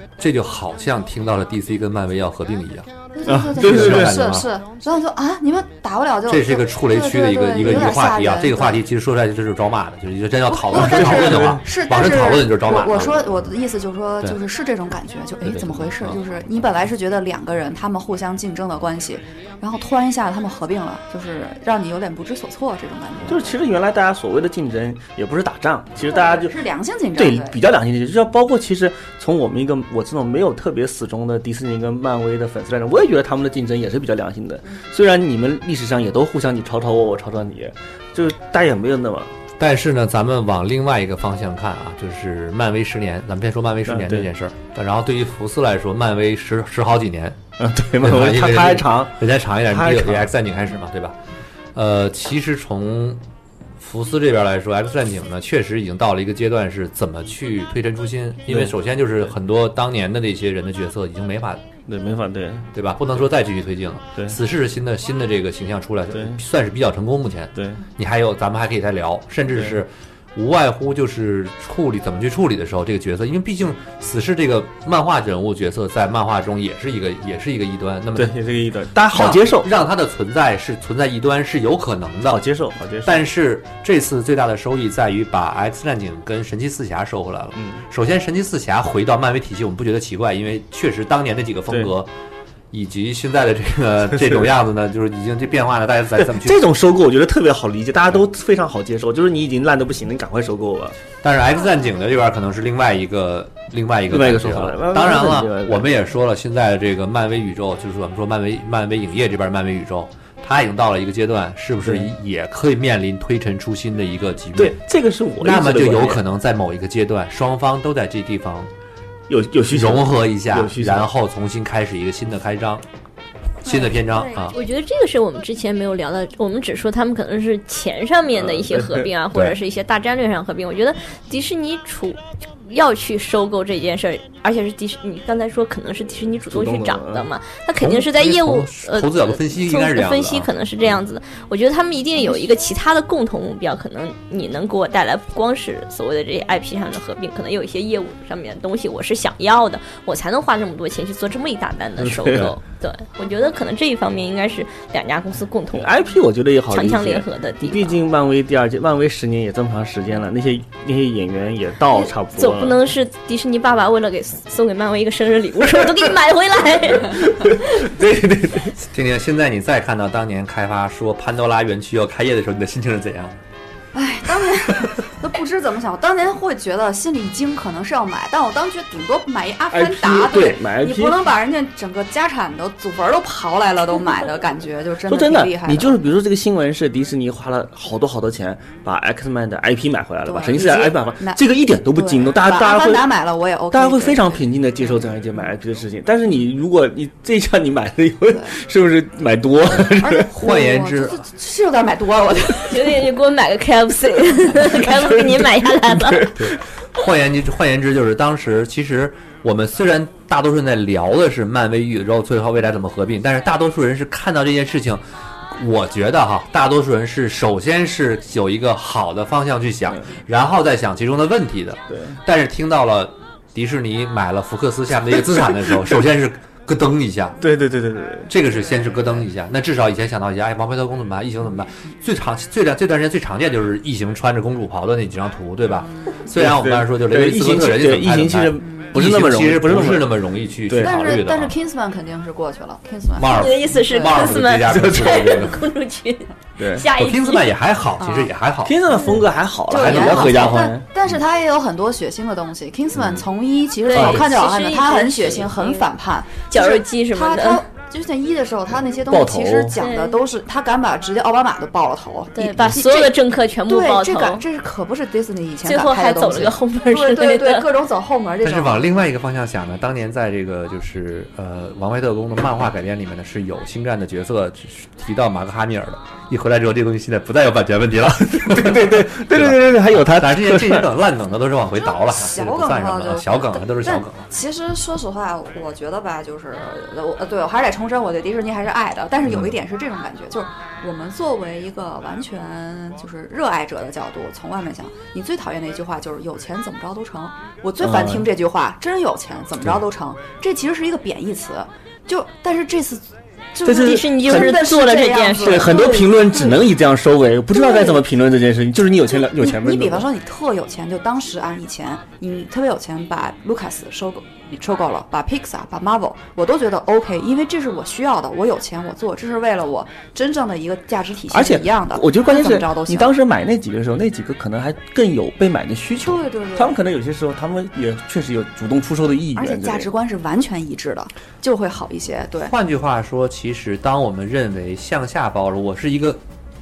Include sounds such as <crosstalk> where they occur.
这就好像听到了 DC 跟漫威要合并一样， <laughs> 对对对是对是是， <laughs> 然后就啊，你们打不了就这是一个触雷区的一个一个一个话题啊。这个话题。题其实说出来就是招骂的，就是一个真要啊讨论哦但讨论的话， <laughs> 是，网但上是讨论就是招骂。啊我我说我的意思就是说，对就是是这种感觉，就哎对对怎么回事？嗯就是你本来是觉得两个人他们互相竞争的关系，然后突然一下他们合并了，就是让你有点不知所措这种感觉。就是其实原来大家所谓的竞争也不是打仗，其实大家就是良性竞争，对对比较两性竞争，就是包括其实从我们一个我这种没有特别死忠的迪士尼跟漫威的粉丝来讲，我也觉得他们的竞争也是比较良性嗯的。虽然你们历史上也都互相你吵吵我，我吵吵你，就是大家也没有那么。但是呢，咱们往另外一个方向看啊，就是漫威十年，咱们先说漫威十年嗯对这件事儿。然后对于福斯来说，漫威十十好几年，啊，对嘛，我 <laughs> 因他为他还长，人家长一点，它还你有长 X 战警开始嘛，对吧？呃，其实从福斯这边来说，X 战警呢，确实已经到了一个阶段，是怎么去推陈出新？因为对首先就是很多当年的那些人的角色已经没法对，没反对，对吧？不能说再继续推进了。对死侍是新的新的这个形象出来对，算是比较成功。目前，对你还有咱们还可以再聊，甚至对是无外乎就是处理怎么去处理的时候，这个角色，因为毕竟死侍这个漫画人物角色在漫画中也是一个也是一个异端，那么对，也是这个意思，大家好接受，让他的存在是存在异端是有可能好的。接受，好接受，但是这次最大的收益在于把 X 战警跟神奇四侠收回来了。嗯，首先，神奇四侠回到漫威体系，我们不觉得奇怪，因为确实当年那几个风格，以及现在的这 <laughs> 个这种样子呢，就是已经这变化了，大家再怎么去这。种收购我觉得特别好理解，大家都非常好接受，就是你已经烂的不行了，你赶快收购吧。但是 X 战警的这边可能是另外一个另外一个另外一个说感觉法了慢慢当然慢慢慢了慢，我们也说了，现在这个漫威宇宙，就是我们说漫威漫威影业这边漫威宇宙，它已经到了一个阶段，是不是对也可以面临推陈出新的一个局面？对，，这个是我那么就有能可能在某一个阶段，双方都在这地方有有需求融合一下有，需求然后重新开始一个新的开章，新的篇章啊。我觉得这个是我们之前没有聊的，我们只说他们可能是钱上面的一呃些合并啊，或者是一些大战略上合并。我觉得迪士尼处要去收购这件事儿，而且是迪士尼刚才说可能是迪士尼主动去找的嘛，那肯定是在业务从呃嗯投资角度分析应从该是这样的啊嗯分析可能是这样子的。我觉得他们一定有一个其他的共同目标，可能你能给我带来不光是所谓的这些 IP 上的合并，可能有一些业务上面的东西我是想要的，我才能花这么多钱去做这么一大单嗯的啊收购。哦对，我觉得可能这一方面应该是两家公司共同 IP，我觉得也好理强解。强联合的地方。毕竟漫威第二季，漫威十年也这么长时间了，那些那些演员也哎到差不多总了，不能是迪士尼爸爸为了给送给漫威一个生日礼物，说我都给你买回来。 <laughs> 静静，现在你再看到当年开发说潘多拉园区要开业的时候，你的心情是怎样？哎，当年 <laughs> 都不知怎么想，我当年会觉得心里惊，可能是要买，但我当时觉得顶多买一阿凡 IP 达，对买你 IP 不能把人家整个家产都祖坟都刨来了都买的感觉，就真说的真挺的厉害，你就是比如说这个新闻是迪士尼花了好多好多钱把 X Man 的 IP 买回来了，对把神奇四侠以及 IP 买回来那，这个一点都不惊动，大家把大阿家凡会达买了我也 OK，大家会非常对 <laughs> 平静的接受这样一件买 IP 的事情。但是你如果你这下你买的以后，是不是买多？而且换言之我这这是有点买多了，我觉得有点就给我买个 <laughs> KFC，KFC 给你买下来了。换言之，换言之，就是当时其实我们虽然大多数人在聊的是漫威宇宙最后未来怎么合并，但是大多数人是看到这件事情，我觉得哈，大多数人是首先是有一个好的方向去想，然后再想其中的问题的。对，但是听到了迪士尼买了福克斯下面的一个资产的时候，首先是咯噔一下， <laughs> 对对对对对。这个是先是咯噔一下，那至少以前想到一下，哎，王牌特工怎么办？异形怎么办？最常最段这段时间最常见就是异形穿着公主袍的那几张图，<laughs> 对吧？虽然我们刚才说就雷对维异斯科形，特人家对怎么异拍形其怎么实拍不是那么容易，是那异形其实不么是那容么容易去对去考但虑是的但啊是。Kingsman 肯定是过去了，Kingsman 马尔你的意思是马尔福这 <laughs> 家公司的这个，公主裙易。对，下一我季听。斯曼也还好，其实也还啊好。天上的风格还好就了，还也比较合家欢但。但是它也有很多血腥的东西。Kingsman 从一其实对好看就好看的，其实一直它很血是腥，很反叛，绞肉机什么的就是它它就是在一的时候，它那些东爆西头其实讲的都是他敢把直接奥巴马都爆了头，对，你把你所有的这政客全部爆对这头，敢这是可不是 Disney 以前最敢后拍还的走东了西个后门之对类对对，的。各种走后门这但是种。往另外一个方向想呢，当年在这个就是呃《王牌特工》的漫画改编里面呢，是有星战的角色提到马克哈米尔的。一回来之后，这东西现在不再有版权问题 <laughs> 了。对对对对对，还有他，但 <laughs> 是这些这些梗烂梗的都是往回倒了，这小个梗不算什哈么就了，小梗都是小梗了。但其实说实话，我觉得吧，就是呃我呃对我还是得重申，我对迪士尼还是爱的。但是有一点是这种感觉，就是我们作为一个完全就是热爱者的角度，从外面想，你最讨厌的一句话就是“有钱怎么着都成”。我最烦听这句话，真有钱怎么着都成，这其实是一个贬义词。就但是这次，就这次 <laughs> 迪是士尼就是真的做了这这样件子事，对很多评论只能以这样收尾，不知道该怎么评论这件事情。就是你有钱了，有钱你问你比题。方说你特有钱，就当时啊，以前你特别有钱，把 Lucas 收购，你收购了，把 Pixar、把 Marvel，我都觉得 OK，因为这是我需要的，我有钱我做，这是为了我真正的一个价值体系而且是一样的。我觉得关键那怎么着都是，行你当时买那几个的时候，那几个可能还更有被买的需求。对对对他们可能有些时候，他们也确实有主动出售的意愿而之类且的。价值观是完全一致的，就会好一些。对，换句话说，其实当我们认为向下包容，我是一个